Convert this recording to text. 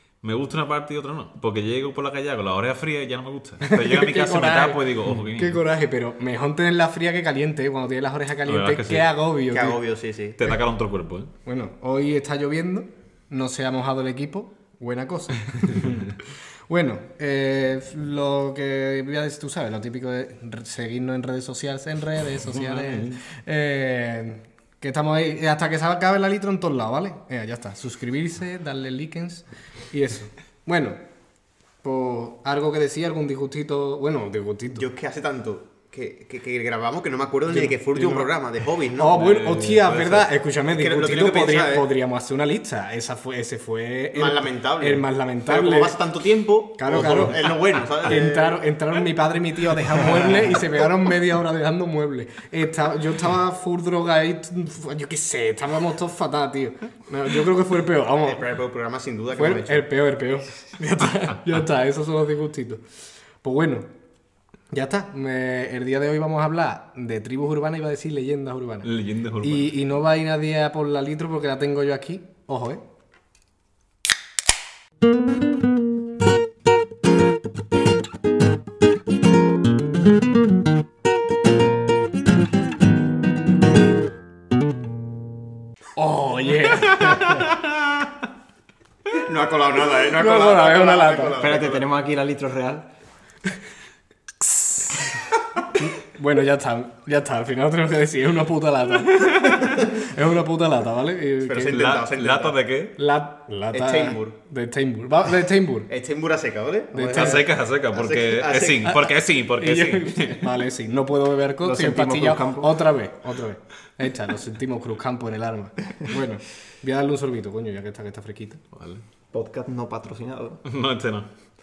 Me gusta una parte y otra no. Porque llego por la calle con las orejas frías y ya no me gusta. Pero llego a mi Qué casa, me coraje. tapo y digo, ojo, que Qué coraje, pero mejor tenerla fría que caliente, ¿eh? Cuando tienes las orejas verdad calientes, es que qué sí. agobio. Qué tío. agobio, sí, sí. Te da calor en todo el cuerpo, ¿eh? Bueno, hoy está lloviendo, no se ha mojado el equipo, buena cosa. bueno, eh, lo que voy a decir, tú sabes, lo típico de re- seguirnos en redes sociales, en redes sociales. eh, que estamos ahí, eh, hasta que se acabe la litro en todos lados, ¿vale? Eh, ya está, suscribirse, darle likens y eso. Bueno, pues algo que decía, algún disgustito, bueno, disgustito. Yo es que hace tanto que, que, que grabamos que no me acuerdo ni de que fue el último programa de hobbies, ¿no? eh, Oh, bueno, hostia, puede verdad, ser. escúchame, Es que lo disgustito, tengo que podría- pensar, ¿eh? podríamos hacer una lista. Esa fue, ese fue más lamentable. El más lamentable. Pero como pasa tanto tiempo, Claro, ojo, claro. es lo bueno, ¿sabes? Que entraron, entraron mi padre y mi tío a dejar muebles y se pegaron media hora dejando muebles. Esta- yo estaba full droga y yo qué sé, estábamos todos fatal, tío. No, yo creo que fue el peor, vamos. El primer programa sin duda que Fue hemos el, hecho. el peor, el peor. Ya está, ya está, esos son los disgustitos. Pues bueno, ya está. Me- el día de hoy vamos a hablar de tribus urbanas, iba a decir leyendas urbanas. Leyendas urbanas. Y, y no va a ir nadie a por la litro porque la tengo yo aquí. Ojo, eh. Oye, No ha colado nada, ¿eh? No No ha colado, es una ha colado, no ha colado, lata. no ha colado. Espérate, tenemos aquí la litro real. bueno, ya está, ya está. Al final tenemos que decir, es una puta lata. es una puta lata, ¿vale? Eh, Pero que- se ha intentado, La- se ha intentado. ¿Latas de qué? la, lata Steinburg. de Steinburg. Va, de Steinburg. Está en bura seca, ¿vale? De A seca, a seca, porque seca, a es sin, seca. porque es sin, Y porque yo- es sin. vale, sí, no puedo beber Lo coca sin sentimos, pastilla. Cruzcampo. Otra vez, otra vez. Echa, lo sentimos Cruzcampo en el arma. Bueno, voy a darle un sorbito, coño, ya que está, que está fresquita. Vale. Podcast no patrocinado. No, este no.